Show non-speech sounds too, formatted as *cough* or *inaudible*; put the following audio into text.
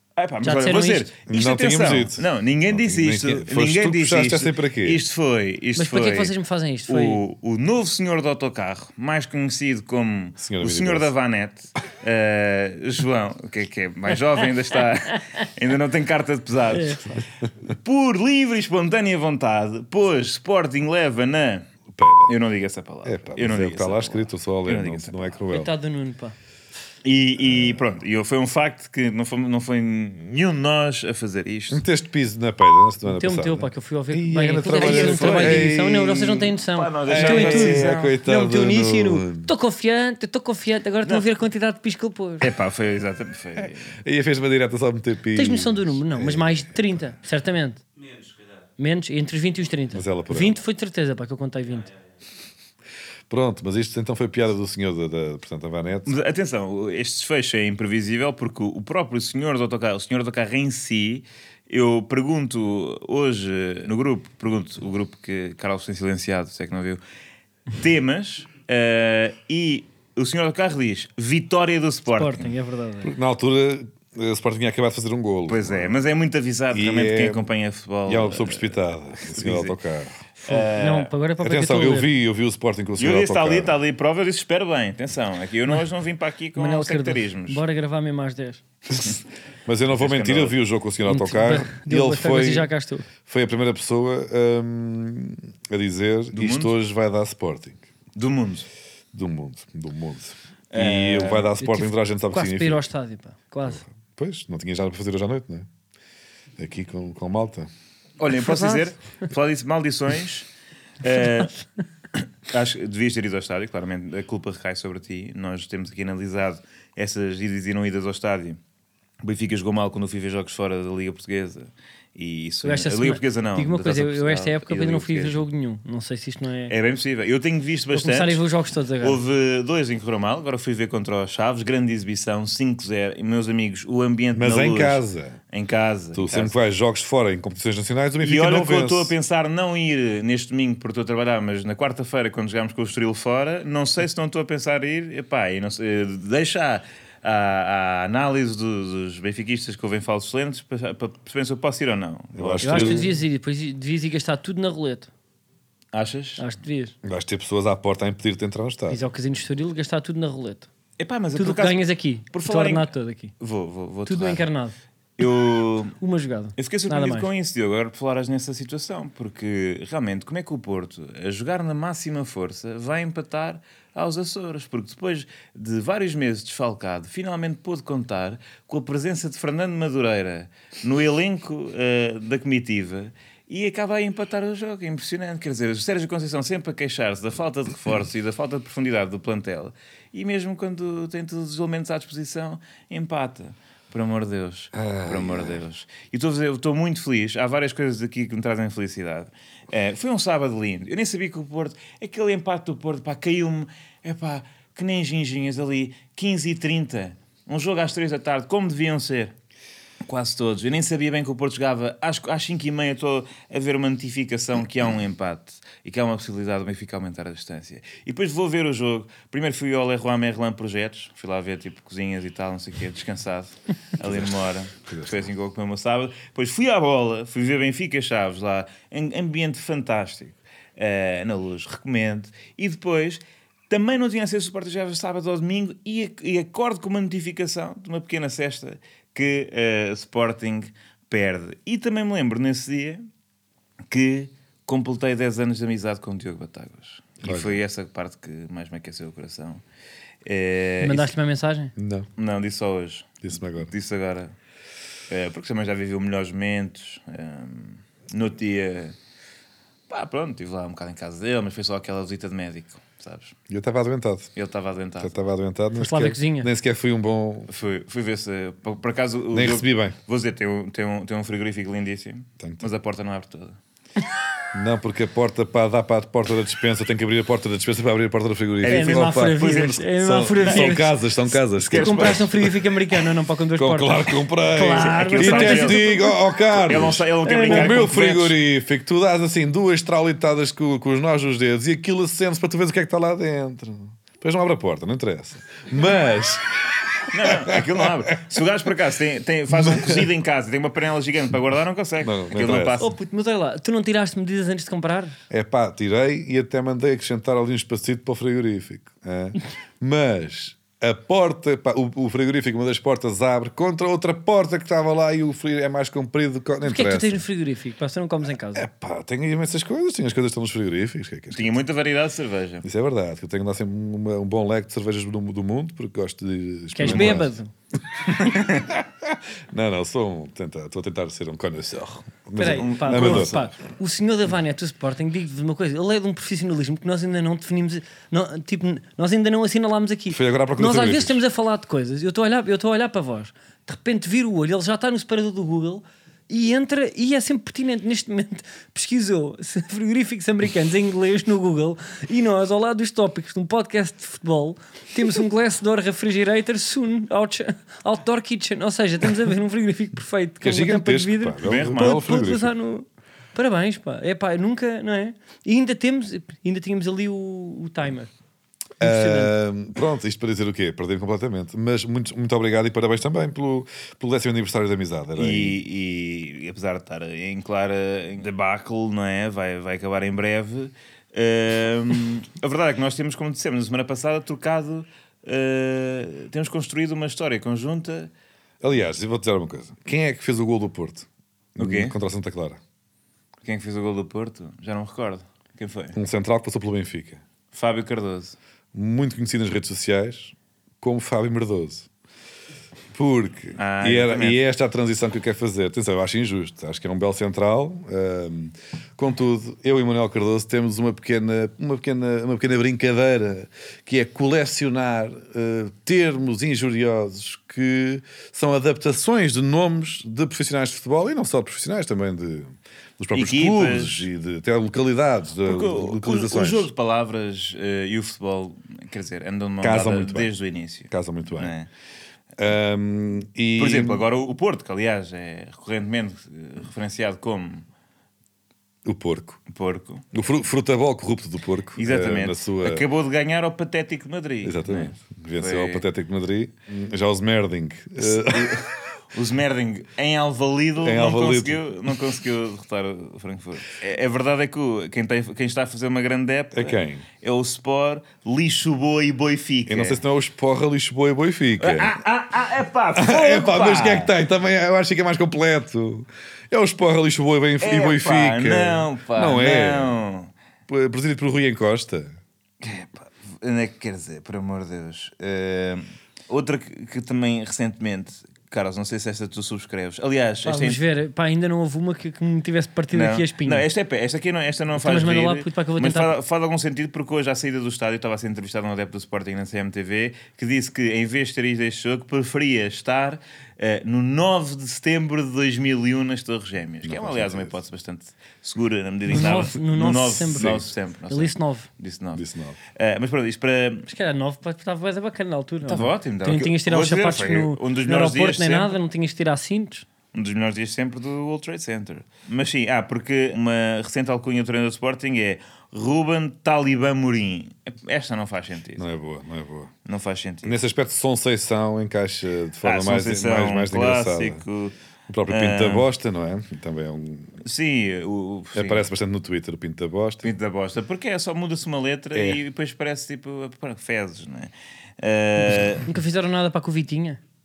Ah, pá, mas Já olha, disseram vou dizer, isto? isto Não atenção. tínhamos dito. Não, ninguém Não, disse ninguém- isto. foste ninguém tu que disse puxaste isto. essa para quê? Isto foi. Isto foi, Mas para que é que vocês me fazem isto? Foi- O, o novo senhor do autocarro, mais conhecido como Senhora o Mini senhor Graça. da Vanette, eh, João, que, é- que é mais jovem, ainda está, ainda não tem carta de pesado, por livre e espontânea vontade, pois Sporting leva na. Pera. Eu não digo essa palavra. É pá, eu não mas é o digo que está essa lá palavra. escrito, só a Eu não ler, digo não, essa não é cruel. Coitado do Nuno, pá. Tá E, e pronto, e foi um facto que não foi, não foi nenhum de nós a fazer isto. Meteste piso na peida na semana um passada. Teu né? meteu, pá, que eu fui ouvir. Ih, Bem, ainda aquilo deve ser trabalhou, um trabalho de foi. edição. Não, vocês não têm Pá, noção. não, Meteu deixa- em tudo. Sim, é, coitado Não, meteu do nisso e no. Nuno. Estou confiante, estou confiante. Agora estão a ver a quantidade de piso que ele pôs. É pá, foi exatamente. Foi... Aí fez uma direta só a meter piso. Tens noção do número? é. Não, mas mais de 30, certamente. Menos, calhar. Menos, entre os 20 e os 30. Mas ela por 20 foi de certeza, pá, que eu contei É. 20. Pronto, mas isto então foi piada do senhor da, da, portanto, da Vanette. Mas atenção, este desfecho é imprevisível porque o próprio senhor do autocarro, o senhor do autocarro em si, eu pergunto hoje no grupo, pergunto o grupo que Carlos tem silenciado, se é que não viu, temas eh, e o senhor do autocarro diz vitória do Sporting. Sporting, é verdade. Na altura, eh, o Sporting tinha acabado de fazer um golo. Pois é, mas é muito avisado E realmente é- quem acompanha futebol. E é uma pessoa *laughs* precipitada, o senhor Sim, sim. autocarro. Não, para agora é para para que Atenção, estou a eu ler. vi, eu vi o Sporting com o E eu senhor disse, está autocarro. ali, está ali prova, eu disse, espero bem, atenção, aqui eu não, hoje não vim para aqui com Manel sectarismos. Cardoso. Bora gravar mesmo às 10. *laughs* Mas eu não vou mentir, eu vi o jogo com o senhor autocarro. E Deu ele bastante, mas foi, E já cá estou. foi a primeira pessoa hum, a dizer isto mundo? hoje vai dar Sporting. Do mundo. Do mundo, do mundo. E É. o vai dar Sporting, toda a gente sabe o que Quase para ir significa. ao estádio, pá. Quase. Pois, não tinha já para fazer hoje à noite, não é? Aqui com, com malta. Olhem, posso Verdade. dizer, falar disso, *laughs* maldições. eh, acho que devias ter ido ao estádio, claramente a culpa recai sobre ti. Nós temos aqui analisado essas idas e não idas ao estádio. O Benfica jogou mal quando eu fui ver jogos fora da Liga Portuguesa. E isso, Eu esta a Liga semana- Portuguesa não. Digo uma da coisa, Taça eu, de eu esta Portugal época e da ainda não Liga fui ver Portuguesa. jogo nenhum. Não sei se isto não é. É bem possível. Eu tenho visto Vou começar a bastante. ir ver os jogos todos agora. Houve dois em que correu mal, agora fui ver contra os Chaves, grande exibição, 5-0. E meus amigos, o ambiente Mas na em luz, casa. Em casa. em Tu casa. sempre que vais jogos fora em competições nacionais, o Benfica E olha não que eu vence. estou a pensar não ir neste domingo porque estou a trabalhar, mas na quarta-feira, quando jogámos com o Estoril fora, não sei se não estou a pensar ir. Epá, e não sei, eh, deixa a, a- a análise do- dos benfiquistas que ouvem falsos lentes para, para perceber se eu posso ir ou não. Eu acho Eu acho que tu devias ir, depois devias ir gastar tudo na roleta. Achas? Acho que devias. Vais ter pessoas à porta a impedir-te de entrar no Diz estádio. ao casino de Estoril gastar tudo na roleta. Epá, mas eu Tudo por o que acaso- ganhas aqui. por Por falar em- ordenado todo aqui. Vou, vou, vou Tudo torrar. encarnado. Eu. Uma jogada. Eu fiquei Nada surpreendido mais. com isso, Diogo, agora por falares nessa situação, porque realmente, como é que o Porto, a jogar na máxima força, vai empatar aos Açores? Porque depois de vários meses desfalcado, finalmente pôde contar com a presença de Fernando Madureira no elenco eh, da comitiva e acaba a empatar o jogo. É impressionante. Quer dizer, o Sérgio Conceição sempre a queixar-se da falta de reforço e da falta de profundidade do plantel e mesmo quando tem todos os elementos à disposição, empata. Por amor de Deus. por amor de Deus. E estou a dizer, eu estou muito feliz. Há várias coisas aqui que me trazem felicidade. Eh, foi um sábado lindo. Eu nem sabia que o Porto, aquele empate do Porto, pá, caiu-me, é pá, que nem ginginhas ali, 15 e 30. Um jogo às 3 da tarde, como deviam ser. Quase todos. Eu nem sabia bem que o Porto jogava. Às, às 5 e meia estou a ver uma notificação que há um empate e que há uma possibilidade do Benfica aumentar a distância. E depois vou ver o jogo. Primeiro fui ao Leroy Merlin Projetos. Fui lá ver tipo cozinhas e tal, não sei o quê, descansado. ali numa hora. Foi assim que eu comi o meu sábado. Depois fui à bola, fui ver Benfica Chaves lá. Em ambiente fantástico. eh, na luz, recomendo. E depois... Também não tinha acesso ao Sporting Chaves sábado ou domingo e, ac- e acordo com uma notificação de uma pequena cesta que eh, Sporting perde. E também me lembro nesse dia que completei 10 anos de amizade com o Diogo Batáguas. E Olha. foi essa parte que mais me aqueceu o coração. Eh, Mandaste-lhe uma mensagem? Não, isso- Não, disse só hoje. disse-me agora. Disse agora. Eh, porque também já vivi melhores momentos. ehm, no dia. Pá, pronto, estive lá um bocado em casa dele, mas foi só aquela visita de médico, sabes? Eu estava adoentado. Ele estava Eu adoentado. estava adoentado. Nem Foste lá ver a sequer, cozinha? nem sequer fui um bom. Fui, fui ver se. Por, por acaso. o Nem Diogo- recebi bem. Vou dizer, tem um, tem um, tem um frigorífico lindíssimo, Tem, tem. mas a porta não abre toda. Não, porque a porta para dar para a porta da dispensa, tem que abrir a porta da dispensa para abrir a porta do frigorífico. É mesmo São à fura pá, vidas, são- é mesmo à são, fura são vidas. casas, são casas. Tu compraste um frigorífico americano, não para com duas Com, portas. claro que comprei. Claro, e aquilo até sabe te digo, ó oh, Carlos. Ele não, sa- ele não quer É, brincar O com meu objetos. frigorífico, tu dás assim duas traulitadas com, com os nós nos dedos e aquilo acende-se para tu veres o que é que está lá dentro. Depois não abre a porta, não interessa. Mas, Não, não, aquilo não abre. Se o gajo por acaso tem, tem- faz um cozido em casa, tem uma panela gigante para guardar, não consegue. Não, não aquilo não interessa. passa. Oh puto, mas olha lá, tu não tiraste medidas antes de comprar? é pá, tirei e até mandei acrescentar ali um espacito para o frigorífico. é? Mas, a porta, pá, o, o frigorífico, uma das portas abre contra outra porta que estava lá e o frigorífico é mais comprido. que- Não O que é que interessa. tu tens no frigorífico? Pá, se não comes em casa. É pá, tenho imensas coisas, tenho as coisas que estão nos frigoríficos. que é que- Tinha muita variedade de cerveja. Isso é verdade, que eu tenho lá sempre uma- um bom leque de cervejas do, do mundo, porque gosto de Que és experimentar. bêbado. Não, não, sou um. tenta- Estou a tentar ser um connoisseur. Mas Peraí, um pá, amador. ouve, pá, o senhor da Vânia do Sporting, digo-vos uma coisa, ele é de um profissionalismo que nós ainda não definimos, não, tipo, nós ainda não assinalámos aqui. Foi agora à procura nós de às vezes serviços. estamos a falar de coisas, eu estou a olhar, eu estou a olhar para vós, de repente viro o olho, ele já está no separador do Google e entra e é sempre pertinente neste momento. *laughs* Pesquisou se- frigoríficos americanos em inglês no Google e nós, ao lado dos tópicos de um podcast de futebol, temos um Glassdoor Refrigerator Soon out- Outdoor Kitchen, ou seja, estamos a ver um frigorífico perfeito Que é com uma tampa de gigantesco. vidro Pá, é um- Bem é um arrumado. pode, pode frigorífico. usar no. Parabéns, pá. É pá, nunca, não é? E ainda temos, ainda tínhamos ali o, o timer. Impressionante. Ah, pronto, isto para dizer o quê? Perder completamente. Mas muito, muito obrigado e parabéns também pelo, pelo décimo aniversário da amizade. Era aí. E, e, e apesar de estar em clara em debacle, não é? Vai, vai acabar em breve. Ahm, a verdade é que nós temos, como dissemos na semana passada, trocado. ah, temos construído uma história conjunta. Aliás, eu vou dizer uma coisa: quem é que fez o gol do Porto? O quê? Contra a Santa Clara. Quem é que fez o gol do Porto? Já não me recordo. Quem foi? Um central que passou pelo Benfica. Fábio Cardoso. Muito conhecido nas redes sociais como Fábio Merdoso. Porque, Ah, e, era- exatamente. e é esta a transição que eu quero fazer. Atenção, eu acho injusto, acho que é um belo central. ahm, contudo, eu e Manuel Cardoso temos uma pequena, uma pequena, uma pequena brincadeira que é colecionar ah, termos injuriosos que são adaptações de nomes de profissionais de futebol e não só de profissionais, também de, dos próprios Equipas. clubes e de, até localidades, de, Porque o, o localizações. jogo de palavras eh, e o futebol, quer dizer, andam de mão Casam dada muito bem. desde o início. Casam muito bem. não é? Ahm, e- Por exemplo, agora o o Porto, que aliás é recorrentemente eh, referenciado como o porco. Porco. O fru- frutabol corrupto do porco. eh, Exatamente. na sua... Acabou de ganhar ao Patético de Madrid. é? Exatamente. Venceu Foi- ao Patético de Madrid. Já os Merding. eh, O Smerding em Alvalide Em não, Alvalide. Conseguiu, não conseguiu derrotar o Frankfurt. É- A verdade é que o- quem, tem- quem está a fazer uma grande época É quem? é o Sport, lixo boa e boifica. *laughs* eu não sei se não é o Esporra, Lisboa e Boifica. Ah, ah, ah, epá, Epá, mas o fogo, que *laughs* é que tem? Também eu acho que é mais completo. É o Esporra, Lisboa e, Boif- e Epá, Boifica. Não, É pá, Não é. não. P- Presidido pelo Rui Encosta. Epá, onde é que quer dizer, por amor de Deus. Eh, outra que, que também recentemente, Carlos, não sei se esta tu subscreves. Aliás, Pá, esta vamos é- ver, pá, ainda não houve uma que, que me tivesse partido Não, aqui a espinha. não, esta é pé, esta aqui não, esta não Então, faz mas manda rir, lá, puto, pá, que eu vou mas tentar. faz, faz algum sentido porque hoje à saída do estádio eu estava a ser entrevistado um adepto do Sporting na CMTV que disse que em vez de ter ido a este jogo preferia estar eh, no 9 de setembro de 2001 nas Torres Gêmeas, que é aliás uma hipótese bastante segura na medida em No que estava nove- no nove de setembro. 9 de setembro, não Ele sei. disse 9. Disse 9. Disse nove. mas pronto, isto para, Mas que era 9, pá, estava bué da bacana na altura. Estava não? ótimo, estava Tu não aqui. Tá tinhas de tirar os Vou dizer, sapatos foi no, um dos no melhores aeroporto dias nem sempre. nada, não tinhas de tirar cintos. um dos melhores dias sempre do World Trade Center. Mas sim, ah, porque uma recente alcunha do treinador do Sporting é Ruben Talibã Mourinho. Esta não faz sentido. Não, Não é boa, não é boa. faz sentido. Nesse aspecto, Sonseição encaixa de forma Ah, mais, Conceição, mais, mais engraçada. clássico. O próprio Pinto Ah. da Bosta, não é? Também é um... Sim, o, o- sim. aparece bastante no Twitter, o Pinto da Bosta. Pinto da bosta, porque é só muda-se uma letra É. e depois parece tipo pá, fezes, não é? Ah, *laughs* Nunca fizeram nada para a Covitinha.